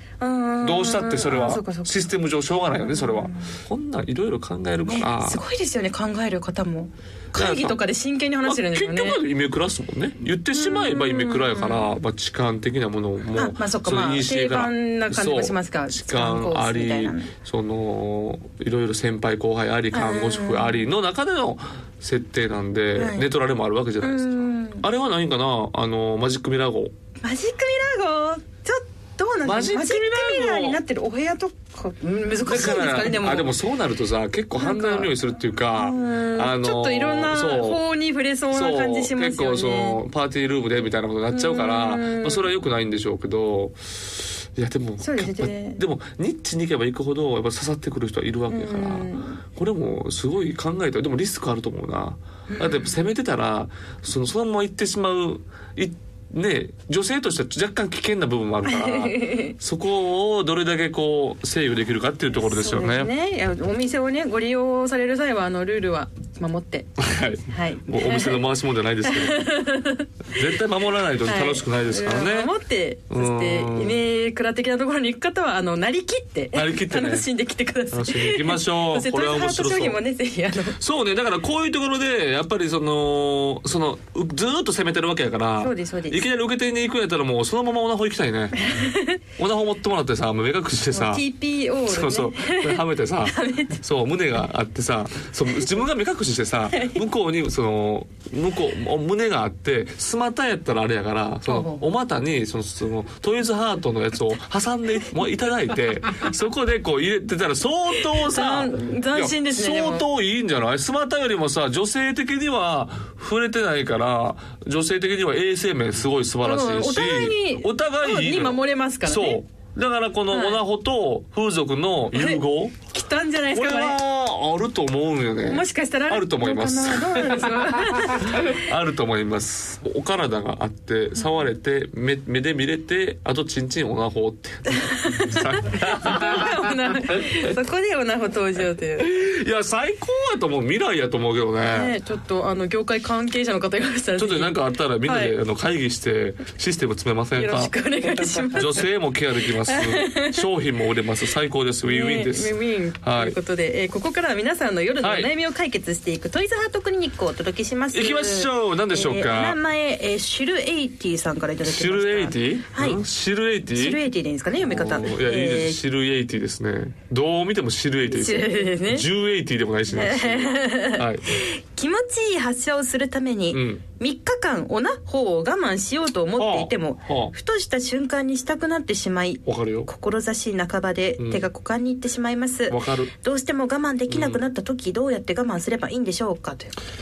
どどうしたってそれはそうかそうかシステム上しょうがないよねそれはこんなんいろいろ考えるから、ねすごいですよね考える方も会議とかで真剣にまあ話してるんです結よね局はイメクラっすもんね言ってしまえばイメクラやから、まあ、痴漢的なものもあまあそっかのまあいい姿勢から定番な感じがしますかそう痴漢あ痴漢コースみたいりなねそのいろいろ先輩後輩あり看護師服ありの中での設定なんで、はい寝取られもあるわけじゃないですか、うんあれは何かなあのマジックミラー号マジックミラー号ちょっとどうなんですかママジジッッククミラー号ミラーになってるお部屋とかうん難しいですかねでもあでもそうなるとさ結構判断の匂いするっていうかうんあのちょっといろんなそう方に触れそうな感じしますそう結よね構そのパーティールームでみたいなことになっちゃうからうんまあ、それは良くないんでしょうけどいやでもそうですねやっぱでもニッチに行けば行くほどやっぱ刺さってくる人はいるわけだからうんこれもすごい考えたらでもリスクあると思うなだってやっぱ攻めてたらそのそのまま行ってしまう行っね女性としては若干危険な部分もあるから そこをどれだけこう制御できるかっていうところですよそうね。いやお店をねご利用される際はあのルールは守って はいはいもうお店の回しもんじゃないですけど 絶対守らないと楽しくないですからね。はい守ってそしてイうんメクラ的なところに行く方はあのなりきってなりきってね 楽しんできてください楽しんでいきましょうそしてこトイれはズハ面ー白そトう商品もねぜひあのそうねだからこういうところでやっぱりそのそのうずーっと攻めてるわけやからそうですそうですいきなり受け手に行くんやったらもうそのままオナホ行きたい ねオナホ持ってもらってさもう目隠してさ TPO をねそうそうこれはめてさそう胸があってさそう自分が目隠ししてさ向こうにその向こうお胸があってスマタやったらあれやからそほのうほお股にそのそのトイズハートのやつを挟んでもういただい てそこでこう入れてたら相当さ斬斬新ですねいやでも相当いいんじゃないスマタよりもさ女性的には触れてないから女性的には衛生面すごい素晴らしいしお互いにお互いいいのよに守れますからねそうだからこのはいオナホと風俗の融合来たんじゃないですこれかこれはあると思うんよねもしかしたらあると思いますどうかな どうなんでしょう あると思いますお体があって触れて目目で見れてあとチンチンオナホって さそこでオナホ登場という、いや最高やと思う未来やと思うけどね、ちょっとあの業界関係者の方がいらしたらちょっとなんかあったらみんなで、はいあの会議してシステム詰めませぜひんよかろしくお願いします女性もケアできます商品も売れます最高ですウィンウィンです、ねウィンウィンはいということで、えーここからは皆さんの夜のおはい悩みを解決していく、トイズハートクリニックをお届けします行きましょう何でしょうえーおか、名前、えーシュルエイティさんからいただきましたシルエイティ、はいんシルエイティシルエイティでいいんですかね読み方おーいやいいです、シルエイティですねどう見てもシルエイティですえーシルエイティですね10エイティでもないしね はい気持ちいい発射をするために、う3ん日間オナホを我慢しようと思っていても、はあはあふとした瞬間にしたくなってしまいわかるよ志半ばでん手が股間に行ってしまいます、わかるどうしても我慢できなくなった時、どうやって我慢すればいいんでしょうかという